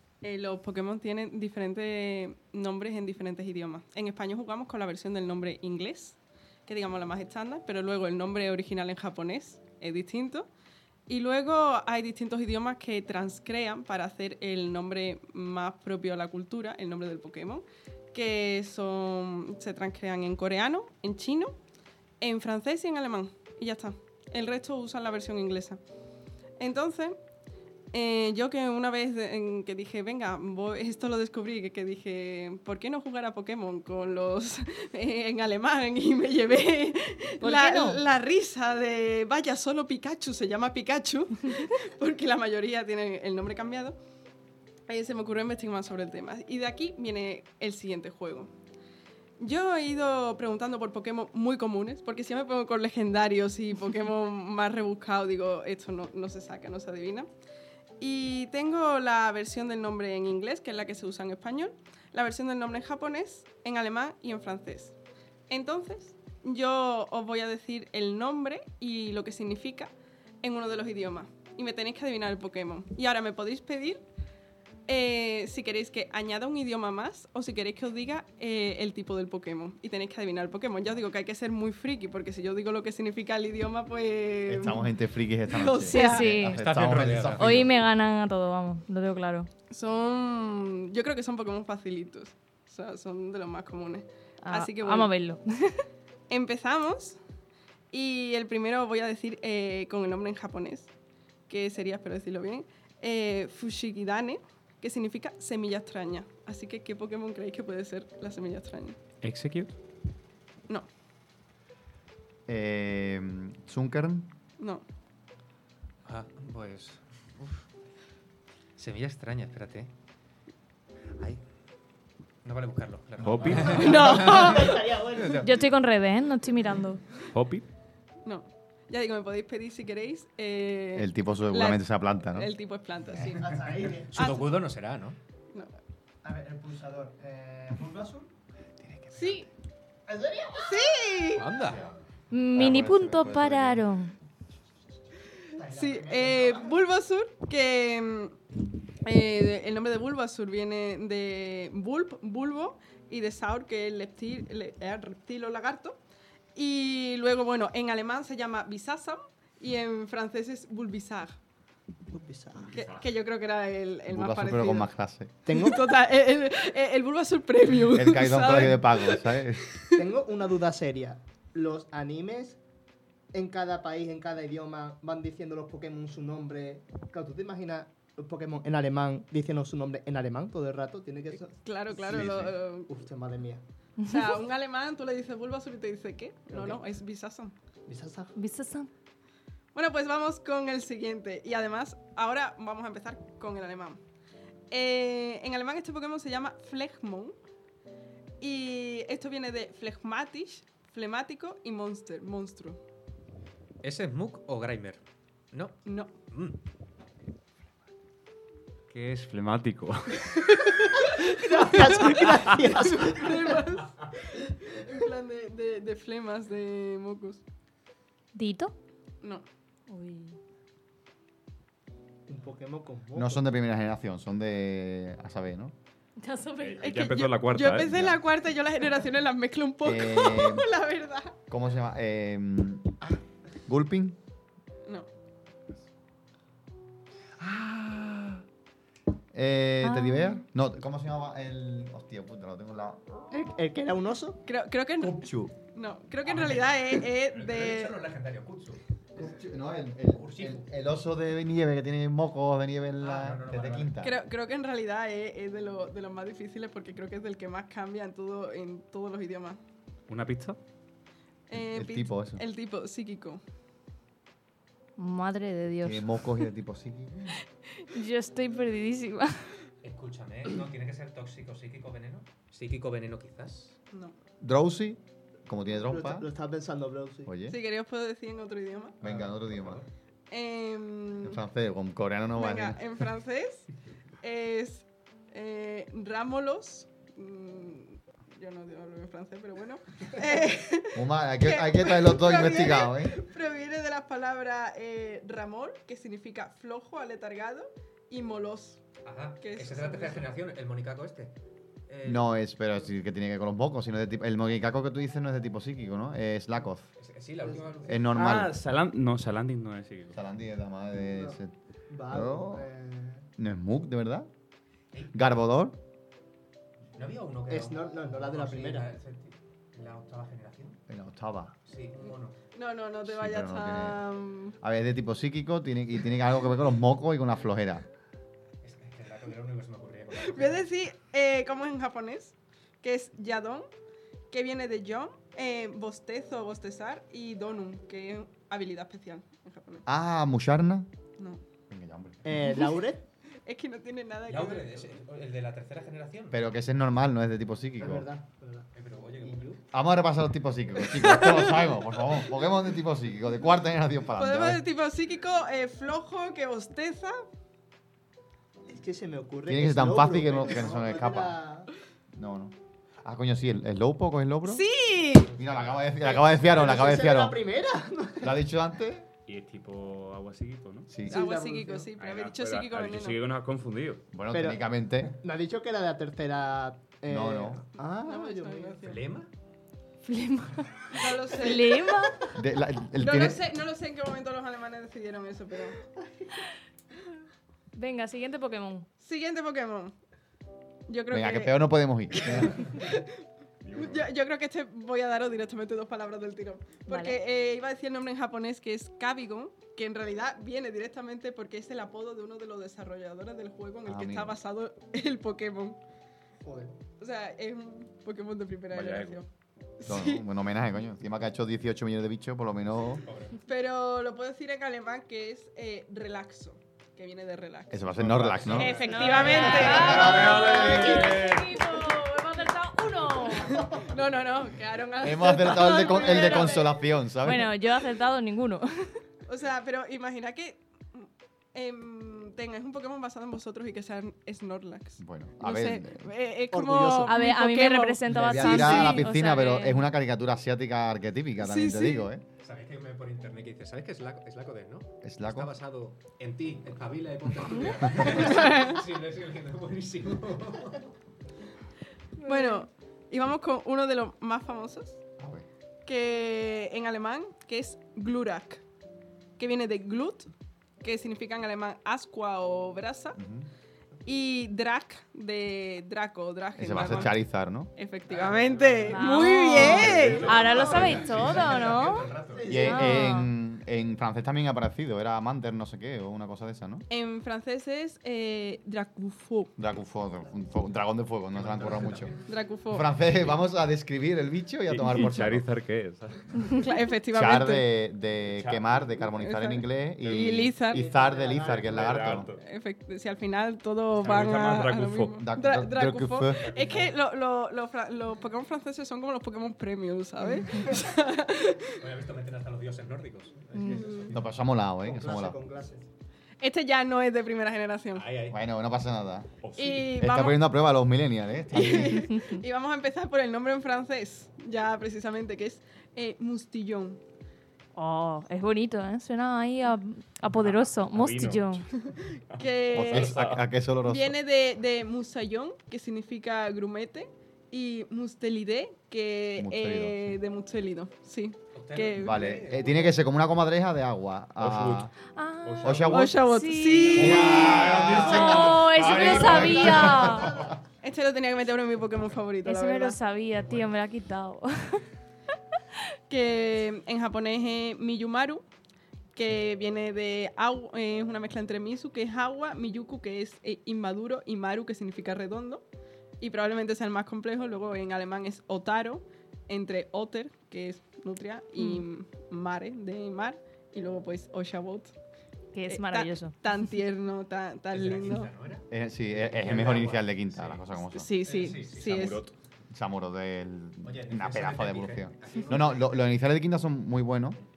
eh, los Pokémon tienen diferentes nombres en diferentes idiomas. En español jugamos con la versión del nombre inglés, que digamos la más estándar, pero luego el nombre original en japonés es distinto. Y luego hay distintos idiomas que transcrean para hacer el nombre más propio a la cultura, el nombre del Pokémon, que son, se transcrean en coreano, en chino, en francés y en alemán. Y ya está. El resto usan la versión inglesa. Entonces, eh, yo que una vez de- en que dije, venga, voy- esto lo descubrí, que, que dije, ¿por qué no jugar a Pokémon con los eh, en alemán? Y me llevé ¿Por la, qué no? la risa de, vaya, solo Pikachu se llama Pikachu, porque la mayoría tienen el nombre cambiado. Eh, se me ocurrió investigar más sobre el tema. Y de aquí viene el siguiente juego. Yo he ido preguntando por Pokémon muy comunes, porque si me pongo con legendarios y Pokémon más rebuscados, digo, esto no, no se saca, no se adivina. Y tengo la versión del nombre en inglés, que es la que se usa en español, la versión del nombre en japonés, en alemán y en francés. Entonces, yo os voy a decir el nombre y lo que significa en uno de los idiomas. Y me tenéis que adivinar el Pokémon. Y ahora me podéis pedir eh, si queréis que añada un idioma más o si queréis que os diga eh, el tipo del Pokémon. Y tenéis que adivinar el Pokémon. Ya os digo que hay que ser muy friki, porque si yo digo lo que significa el idioma, pues... Estamos gente frikis esta O noche. sea, Sí, sí. Aceptamos Estás bien el rodeada. desafío. Hoy me ganan a todo, vamos, lo tengo claro. Son. Yo creo que son Pokémon facilitos. O sea, son de los más comunes. Ah, Así que Vamos bueno. a verlo. Empezamos. Y el primero voy a decir eh, con el nombre en japonés, que sería, espero decirlo bien, eh, Fushigidane, que significa semilla extraña. Así que, ¿qué Pokémon creéis que puede ser la semilla extraña? Execute. No, Eh, Zunkern. no. Ah, pues. uf. Semilla extraña, espérate. Ay. No vale buscarlo, claro. Hopi, Yo estoy con redes, ¿eh? no estoy mirando. Hopi. No. Ya digo, me podéis pedir si queréis. eh, El tipo seguramente sea planta, ¿no? el tipo es planta, sí. Hasta ahí bien. Sudokudo no será, ¿no? No. A ver, el pulsador. Eh, ¿Bulbasaur? Sí. ¿En serio? Sí. Anda. Mini pues, bueno, puntos se me puede pararon. Sí, eh, Bulbasur, que mm, eh, el nombre de Bulbasur viene de Bulb, Bulbo, y de Saur, que es leptil- le- eh, reptil o lagarto. Y luego, bueno, en alemán se llama Bisasam y en francés es Bulbisar, que, que yo creo que era el, el más Bulbasaur, parecido. pero con más clase. Tengo, Total, el, el, el Bulbasur Premium. El Kaido un ¿sabes? colegio de pago, ¿sabes? tengo una duda seria. ¿Los animes en cada país, en cada idioma, van diciendo los Pokémon su nombre? Claro, ¿tú te imaginas los Pokémon en alemán diciendo su nombre en alemán todo el rato? Tiene que ser... Claro, claro. Sí, lo- sí. eh, Uf, madre mía. o sea, un alemán, tú le dices Bulbasur y te dice, ¿qué? No, Ok. no, es Bisasam. Bisasaj. ¿Viste eso? Bueno, pues vamos con el siguiente. Y además, ahora vamos a empezar con el alemán. Eh, en alemán este Pokémon se llama Flegmon. Y esto viene de Flegmatisch, flemático y monster, monstruo. ¿Ese es Mook o Grimer? No. No, Mm. Que es flemático. Gracias, gracias. flemas. en plan de, de- de flemas, de mocos. ¿Dito? No, Uy. Un Pokémon con moco. No son de primera generación, son de. A saber, ¿no? Ya sabes. Es que ya empezó yo- la cuarta. yo ¿eh? empecé Ya. la cuarta y yo las generaciones las mezclo un poco, Eh, la verdad. ¿Cómo se llama? Eh, Gulping. No, Eh, Ah. ¿Teddy Bear? No, ¿cómo se llamaba el. Hostia, puta, lo tengo en la. ¿El, el que era un oso? creo, creo que en, Kupchu. no, creo que en realidad es, es de... legendarios, Kutsu. Kupchu, No, el, el, el, el oso de nieve que tiene mocos de nieve en la. Ah, no, no, desde vale, vale. quinta. Creo, creo que en realidad es, es de, lo- de los más difíciles porque creo que es del que más cambia en, todo, en todos los idiomas. ¿Una pista? Eh, El pit- tipo, eso. El tipo, psíquico. Madre de Dios. Tiene mocos y de tipo psíquico. Yo estoy perdidísima. Escúchame, ¿no tiene que ser tóxico, psíquico, veneno? Psíquico, veneno, quizás. No. Drowsy, como tiene Lo, trompa. está- lo estaba pensando, bro. sí. Oye, Si queréis os puedo decir en otro idioma. venga, en otro idioma. Em, En francés, con coreano no venga, vale. en francés es eh, Ramolos. Mm, yo no hablo en francés, pero bueno. Eh, Muy mal, hay que, ¿Qué? hay que traerlo todo Proviene- investigado, ¿eh? proviene Viene de las palabras eh, ramor, que significa flojo, aletargado, y molos. Ajá. ¿Qué es Esa es la esa tercera cosa? generación, el monicaco este. El- No es, pero sí que tiene que ver con los mocos. Sino de tipo, el mogicaco que tú dices no es de tipo psíquico, ¿no? Es Lakoth. es- Sí, la última. Es Ah, normal. Salan... No, Salandin no es psíquico. Zalandi es la madre de ese- Vale. Oh. eh, ¿No es Mug, de verdad? Garbodor. ¿No había uno que Es era un- no- no, no, la de la sí, primera. La, la octava generación. En la octava. Sí, Mm. un mono. No, no, no te Sí, vayas pero no tan... A ver, es de tipo psíquico tiene, y tiene algo que ver con los mocos y con la flojera. Es que es verdad que era lo único que se me ocurría. con la Voy a primera. decir eh, cómo es en japonés, que es yadon, que viene de yon, eh, bostezo, bostezar, y donum, que es habilidad especial en japonés. Ah, Musharna. No, Venga ya, hombre. eh, Laure, es que no tiene nada que Laudre, ver. es- el de la tercera generación. Pero que ese es normal, no es de tipo es psíquico. verdad, es verdad. Eh, pero oye, que muy- Vamos a repasar los tipos psíquicos, chicos. Esto lo sabemos, por favor. Pokémon de tipo psíquico, de cuarta generación para adelante. Podemos a de ver. tipo psíquico, eh, flojo, que bosteza. Es que se me ocurre. Tiene que ser tan Slowbro, fácil que no- pero que no se nos puede escapa. la- No, no. Ah, coño, sí, el, el Lowpoke o el Lowbro. ¡Sí! Ah, Mira, la acaba de decir, la acaba de fiaros, la Pero acaba de esa era La fiaros. primera. ¿Lo ha dicho antes? Y es tipo agua psíquico, ¿no? Sí. Sí. Agua la pues psíquico, evolución. sí, pero Ah, había era- dicho pero psíquico habéis dicho veneno. psíquico nos has confundido. Bueno, Pero- técnicamente. Me ha dicho que era de la tercera. eh, No, no. Ah, No, Dios no, mío. no. ¿Flema? Flema. No lo sé. Flema. de- la- el- el No tiene- lo sé, no lo sé en qué momento los alemanes decidieron eso, pero... Venga, siguiente Pokémon. Siguiente Pokémon. Yo creo Venga, que que... peor no podemos ir. Yo, yo creo que este voy a daros directamente dos palabras del tirón. Porque eh, iba a decir el nombre en japonés que es Kabigon, que en realidad viene directamente porque es el apodo de uno de los desarrolladores del juego en el Ah, que amigo. está basado el Pokémon. Joder. O sea, es un Pokémon de primera Vaya generación. No, no, Sí, un homenaje, coño. Encima que ha hecho 18 millones de bichos, por lo menos. pero lo puedo decir en alemán que es eh, relaxo, que viene de relax. Eso va a ser no relax, ¿no? Efectivamente. ¡Hemos acertado uno! No, no, no, quedaron a- Hemos acertado el de, con- el de primera vez. consolación, ¿sabes? Bueno, yo he acertado ninguno. O sea, pero imagina que em, tengáis un Pokémon basado en vosotros y que sean Snorlax. Bueno, a No ver. sé, le eh, es como Orgulloso. A ver, mi a mí me Pokémon. representa voy a bastante. tirar a la sí, o piscina, sea pero que- es una caricatura asiática arquetípica, Sí, también te sí. digo, ¿eh? ¿Sabéis que me por internet que dice? ¿Sabes que es la, es la CODES, no? Es la Está co- basado en ti, espabila y ponte en tu tierra. Sí, lo he seguido, es buenísimo. Bueno, y vamos con uno de los más famosos, A ver. que en alemán, que es Glurak, que viene de Glut, que significa en alemán ascua o brasa, Ujú. y Drak, de Draco, o Dragen. Ese va a ser dragón. Charizard, ¿no? Efectivamente, Vamos. muy bien. Ahora lo sabéis todo, Todo ¿no? el rato. Y en, Ah. en- en francés también ha aparecido, era Manter no sé qué, o una cosa de esa, ¿no? En francés es eh, Dracufo. Dracufo, un fo- un dragón de fuego, no se le han currado mucho. Dracufo. Francés, vamos a describir el bicho y a tomar ¿Y- y por saco. Ah. Charizard qué es? Cla- Char Efectivamente. de, de Char. quemar, de carbonizar en Exacto. inglés. Y, Y lizard. Y zar de lizard, que es lagarto. Efect- si al final todos Se me van gusta a, más a lo Dracufo. mismo. Drac- Dra- Drac- Dracufo. Dracufo. Es que lo- lo- lo fra- los Pokémon franceses son como los Pokémon premium, ¿sabes? Hoy he visto meter hasta los dioses nórdicos. Es Mm. que es eso. No, pero eso ha molado, ¿eh? Con Que se ha clase, molado. con clase. Este ya no es de primera generación. Ahí, Oh, ahí. Bueno, no pasa nada. Y Está vamos, poniendo a prueba a los millennials, ¿eh? Está bien. y vamos a empezar por el nombre en francés, ya precisamente, que es eh, Mustillon. Oh, es bonito, ¿eh? Suena ahí a, Ah, a poderoso. A- a Mostillón. Ah, Que Es- a, a qué solo rosa. viene de, de Musayón, que significa grumete, y Mustelide, que Mustélido, eh, de Mustélido, sí. Usted- que- Vale, eh, tiene que ser como una comadreja de agua. Ah, Ah, Osh- Oshawa. Oshawott, Sí. sí. ¡Oh, eso me lo sabía! Este lo tenía que meter en mi Pokémon favorito. la Eso me verdad. lo sabía, tío, me lo ha quitado. que en japonés es Miyumaru, que viene de agua, eh, es una mezcla entre Misu, que es agua, Miyuku, que es eh, inmaduro, y Maru, que significa redondo, y probablemente sea el más complejo. Luego en alemán es Otaro, entre Otter, que es nutria, y Mare, de mar, y luego pues Oshabot. Que Eh, es ta- maravilloso. Tan tierno, tan, tan es de la lindo. quinta, ¿no era? eh, sí, es, es el mejor inicial de quinta, pues, Sí. las cosas como son. Sí, sí, Eh, sí, sí, sí, es. Samurot. Samuro, del, Oye, en una defensa pedazo de Tepic, ¿eh? evolución. Aquí No, no, lo- los iniciales de quinta son muy buenos.